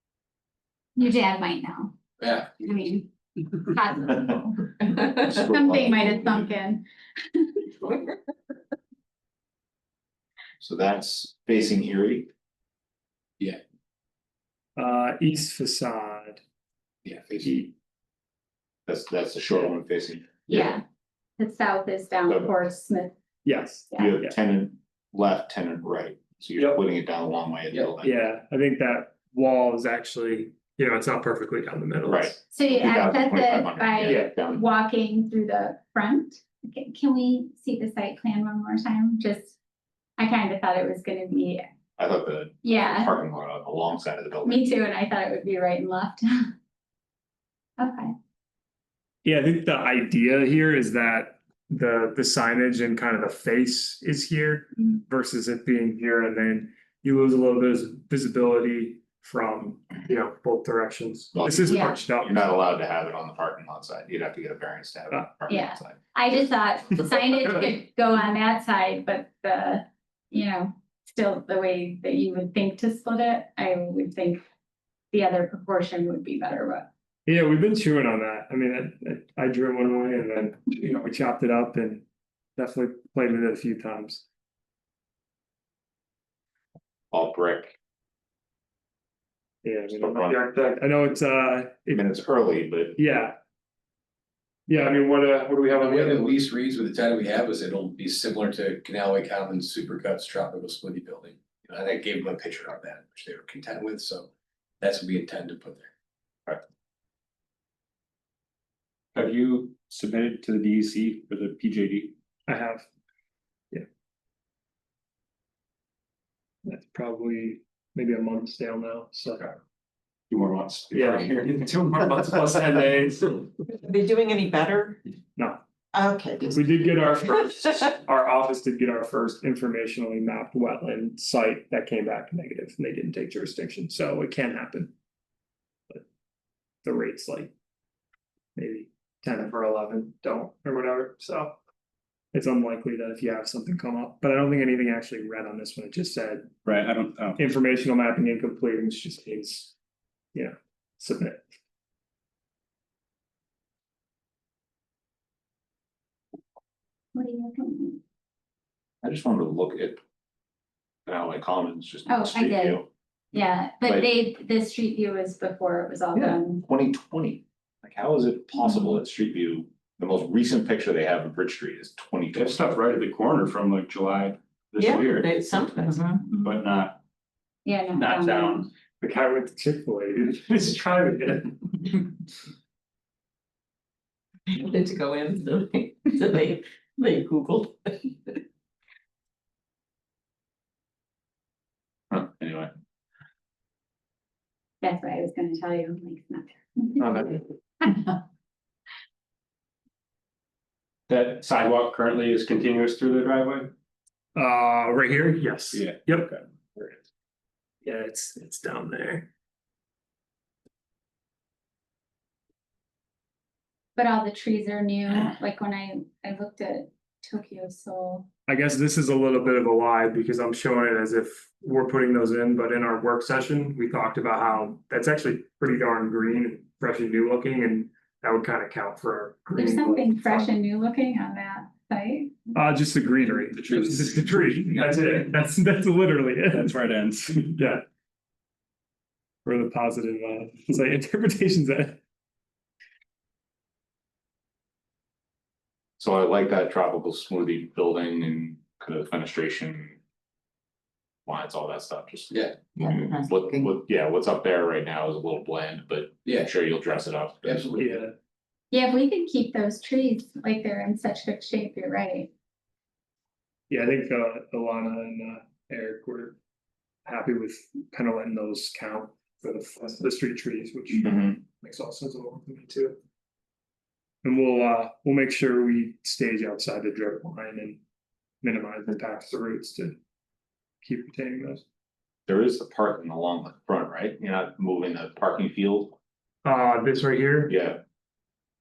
Your dad might know, Yeah. I mean. possible. That's Something might have sunk in, So that's facing Erie, Uh, east facade, Yeah, facing, that's, that's the short one facing, yeah. The south is down towards Smith, yes, you Yeah. have tenant left, tenant right, so Yep. you're putting it down a long way. Yep. yeah, I think that wall is actually, you know, it's not perfectly down the middle. It's- so you access it 2,500, by Yeah, down, walking through the front. Ca- Can we see the site plan one more time, just? I kind of thought it was gonna be, I thought the yeah, parking lot on the long side of the building. me too, and I thought it would be right and left. Okay, Yeah, I think the idea here is that the, the signage and kind of the face is here Mhm. versus it being here and then you lose a little bit of visibility from, you know, both directions. Well, This is Yeah. bunched up. You're not allowed to have it on the parking lot side, you'd have to get a variance to have it on the parking Yeah. lot side. I just thought signage could go on that side, but the, you know, still the way that you would think to split it, I would think. The other proportion would be better, but. Yeah, we've been chewing on that. I mean, I, I I drew one way and then, you know, we chopped it up and definitely played with it a few times. All brick, Yeah, I mean, Still wrong. the architect- I know it's, uh, I it- mean, it's early, but yeah. Yeah, I mean, what, uh, what do we have on one the of the other? one? least reads with the title we have is it'll be similar to Canalway Commons Supercuts Tropical Smoothie Building. You know, And I gave them a picture of that, which they were content with, so that's what we intend to put there. Have you submitted to the E DEC for the PJD? I have. Yeah. That's probably maybe a month's sale now, so. Two more months. Yeah. Two more months plus ten days. Are they doing any better? No. Okay. just- We did get our first, our office did get our first informationally mapped wetland site that came back negative and they didn't take jurisdiction, so it can happen. But The rates like. Maybe ten or eleven don't or whatever, so. It's unlikely that if you have something come up, but I don't think anything actually read on this one, it just said Right, I don't, oh, informational mapping incomplete, which just means. You know, submit. What do you looking I just wanted to look at. Canalway Commons, just. Oh, I did. at? Yeah, but Like- they, the street view was before it was all Yeah. done. Twenty twenty, like how is it possible that Street View, the most recent picture they have of Bridge Street is twenty there's twenty? stuff right at the corner from like July this Yeah, year, they- sometimes, huh? but not, Yeah, no. not down. The guy went to Chick-fil-A, he's trying to get it. Did to go in, so they, so they, they Googled. Huh, Anyway, That's what I was gonna tell you, like, it's not there. Oh, that- That sidewalk currently is continuous through the driveway? Uh, right here, yes. Yeah. Yep. Yeah, it's, it's down there. But all the trees are new, like when I, I looked at Tokyo Soul. I guess this is a little bit of a lie because I'm showing it as if we're putting those in, but in our work session, we talked about how that's actually pretty darn green, and fresh and new looking, and that would kind of count for. our There's green something fresh fund. and new looking on that site. Uh, just the greenery. The trees. Just the tree, that's it, that's, that's literally it. That's where it ends. Yeah. Or the positive, uh, it's like interpretations that. so I like that tropical smoothie building and kind of fenestration. Lines, all that stuff, just. Yeah. Mm, What, what, yeah, what's up there right now is a little bland, but I'm Yeah, sure you'll dress it up. absolutely. Yeah, if we could keep those trees like they're in such good shape, you're right. Yeah, I think uh Alana and uh Eric were happy with kind of letting those count for the the street trees, which Mhm. makes all sense of all to me too. And we'll uh, we'll make sure we stage outside the drip line and minimize the impacts to roots to keep retaining those. There is the parking along the front, right? You're not moving the parking field, Uh, this right here? yeah.